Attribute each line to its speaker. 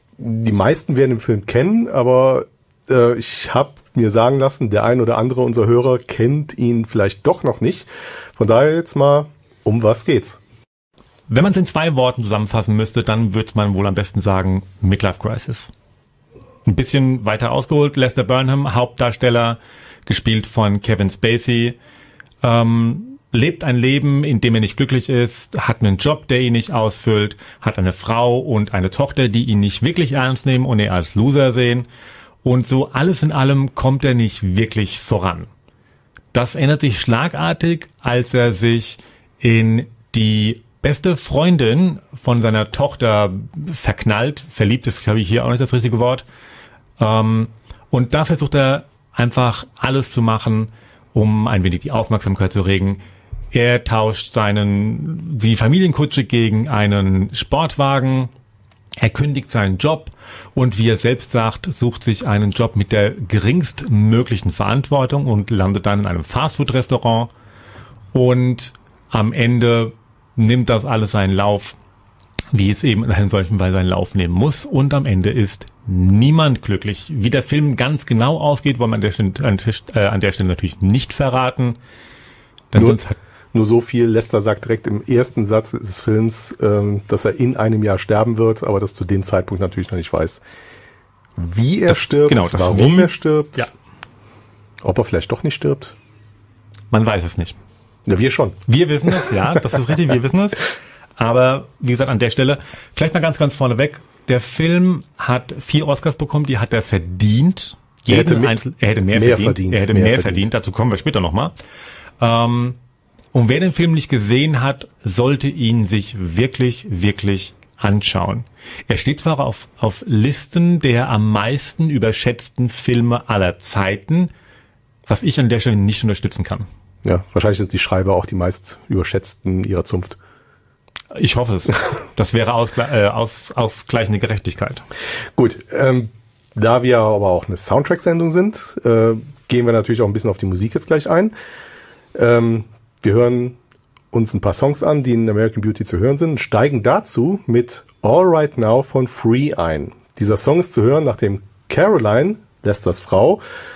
Speaker 1: Die meisten werden den Film kennen, aber äh, ich habe mir sagen lassen, der ein oder andere unserer Hörer kennt ihn vielleicht doch noch nicht. Von daher jetzt mal, um was geht's?
Speaker 2: Wenn man es in zwei Worten zusammenfassen müsste, dann würde man wohl am besten sagen Midlife Crisis. Ein bisschen weiter ausgeholt, Lester Burnham, Hauptdarsteller, gespielt von Kevin Spacey, ähm, lebt ein Leben, in dem er nicht glücklich ist, hat einen Job, der ihn nicht ausfüllt, hat eine Frau und eine Tochter, die ihn nicht wirklich ernst nehmen und er als Loser sehen. Und so alles in allem kommt er nicht wirklich voran. Das ändert sich schlagartig, als er sich in die beste Freundin von seiner Tochter verknallt. Verliebt ist, glaube ich, hier auch nicht das richtige Wort. Ähm, und da versucht er einfach alles zu machen, um ein wenig die Aufmerksamkeit zu regen. Er tauscht seinen, die Familienkutsche gegen einen Sportwagen. Er kündigt seinen Job und wie er selbst sagt, sucht sich einen Job mit der geringstmöglichen Verantwortung und landet dann in einem Fastfood-Restaurant. Und am Ende nimmt das alles seinen Lauf, wie es eben in einem solchen Fall seinen Lauf nehmen muss. Und am Ende ist niemand glücklich. Wie der Film ganz genau ausgeht, wollen wir an der Stelle, an äh, der Stelle natürlich nicht verraten.
Speaker 1: Denn nur, sonst hat nur so viel, Lester sagt direkt im ersten Satz des Films, ähm, dass er in einem Jahr sterben wird, aber das zu dem Zeitpunkt natürlich noch nicht weiß, wie er
Speaker 2: das,
Speaker 1: stirbt,
Speaker 2: genau, das
Speaker 1: warum
Speaker 2: wie,
Speaker 1: er stirbt,
Speaker 2: ja.
Speaker 1: ob er vielleicht doch nicht stirbt.
Speaker 2: Man weiß es nicht.
Speaker 1: Ja, wir schon.
Speaker 2: Wir wissen es, ja, das ist richtig, wir wissen es. Aber wie gesagt, an der Stelle, vielleicht mal ganz, ganz vorneweg, der Film hat vier Oscars bekommen, die hat er verdient.
Speaker 1: Er hätte, mit,
Speaker 2: Einzel er hätte mehr,
Speaker 1: mehr
Speaker 2: verdient.
Speaker 1: verdient.
Speaker 2: Er hätte
Speaker 1: mehr,
Speaker 2: mehr,
Speaker 1: verdient.
Speaker 2: verdient. Dazu kommen wir später nochmal. Ähm, und wer den Film nicht gesehen hat, sollte ihn sich wirklich, wirklich anschauen. Er steht zwar auf, auf Listen der am meisten überschätzten Filme aller Zeiten, was ich an der Stelle nicht unterstützen kann.
Speaker 1: Ja, wahrscheinlich sind die Schreiber auch die meist überschätzten ihrer Zunft.
Speaker 2: Ich hoffe es. Das wäre ausgle äh, aus, ausgleichende Gerechtigkeit.
Speaker 1: Gut, ähm, da wir aber auch eine Soundtrack-Sendung sind, äh, gehen wir natürlich auch ein bisschen auf die Musik jetzt gleich ein. Ähm, wir hören uns ein paar Songs an, die in American Beauty zu hören sind, steigen dazu mit All Right Now von Free ein. Dieser Song ist zu hören, nachdem Caroline, Lesters Frau,